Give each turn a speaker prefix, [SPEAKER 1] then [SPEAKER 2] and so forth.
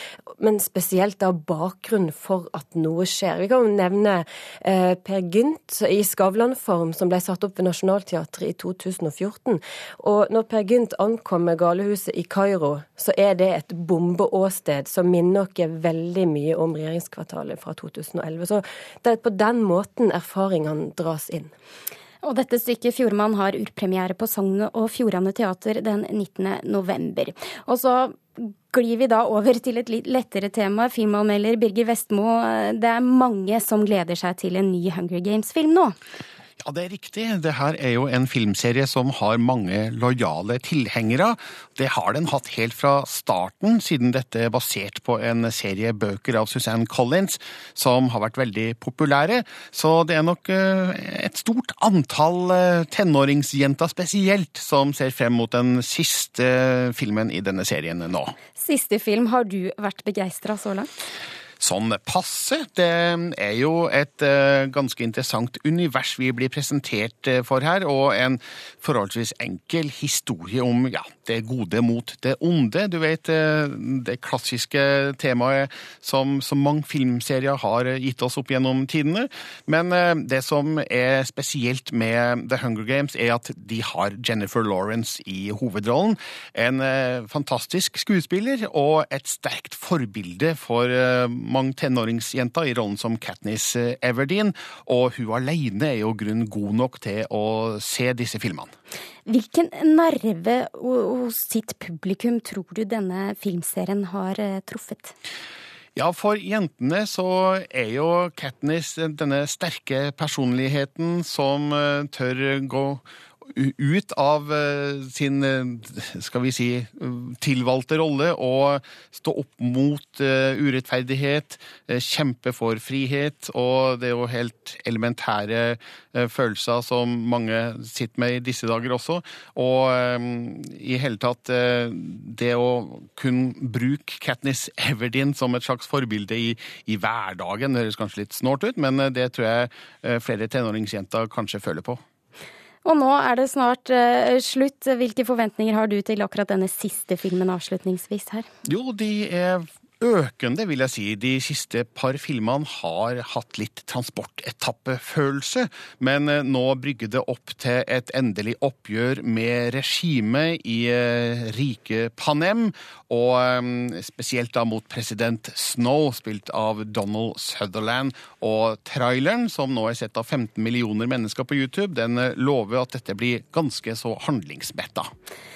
[SPEAKER 1] men spesielt da bakgrunnen for at noe skjer. Vi kan jo nevne eh, Per Gynt i Skavlan-form, som ble satt opp ved Nationaltheatret i 2014. Og når Per Gynt ankommer galehuset i Kairo, så er det et bombeåsted som minner oss veldig mye om regjeringskvartalet fra 2011. Så det er på den måten erfaringene dras inn.
[SPEAKER 2] Og dette stykket 'Fjordmann' har urpremiere på Sogn og Fjordane Teater den 19. november. Og så glir vi da over til et litt lettere tema. Filmanmelder Birger Vestmo, det er mange som gleder seg til en ny Hunger Games-film nå?
[SPEAKER 3] Ja, det er riktig. Det her er jo en filmserie som har mange lojale tilhengere. Det har den hatt helt fra starten, siden dette er basert på en serie bøker av Suzanne Collins som har vært veldig populære. Så det er nok eh, et stort antall eh, tenåringsjenter spesielt som ser frem mot den siste filmen i denne serien nå.
[SPEAKER 2] Siste film, har du vært begeistra så langt?
[SPEAKER 3] Sånn passe. Det er jo et uh, ganske interessant univers vi blir presentert uh, for her, og en forholdsvis enkel historie om ja, det gode mot det onde. Du vet uh, det klassiske temaet som, som, mange filmserier har gitt oss opp gjennom tidene. Men det som er spesielt med The Hunger Games, er at de har Jennifer Lawrence i hovedrollen. En fantastisk skuespiller og et sterkt forbilde for mange tenåringsjenter i rollen som Katniss Everdeen, og hun alene er jo grunn god nok til å se disse filmene.
[SPEAKER 2] Hvilken nerve hos sitt publikum tror du denne filmserien har eh, truffet?
[SPEAKER 3] Ja, for jentene så er jo Katniss denne sterke personligheten som eh, tør gå ut av eh, sin, eh, skal vi si, tilvalgte rolle og stå opp mot eh, urettferdighet, kjempe for frihet, og det er jo helt elementære følelser som mange sitter med i disse dager også. Og i hele tatt det å kunne bruke Katniss Everdeen som et slags forbilde i, i hverdagen, det høres kanskje litt snålt ut, men det tror jeg flere tenåringsjenter kanskje føler på.
[SPEAKER 2] Og nå er det snart uh, slutt. Hvilke forventninger har du til akkurat denne siste filmen avslutningsvis her?
[SPEAKER 3] Jo, de er økende, vil jeg si. De siste par filmene har hatt litt transportetappefølelse, men eh, nå brygger det opp til et endelig oppgjør med regimet i eh, rike Panem, og eh, spesielt da mot president Snow, spilt av Donald Sutherland. Og traileren, som nå er sett av 15 millioner mennesker på YouTube, den lover at dette blir ganske så handlingsmetta.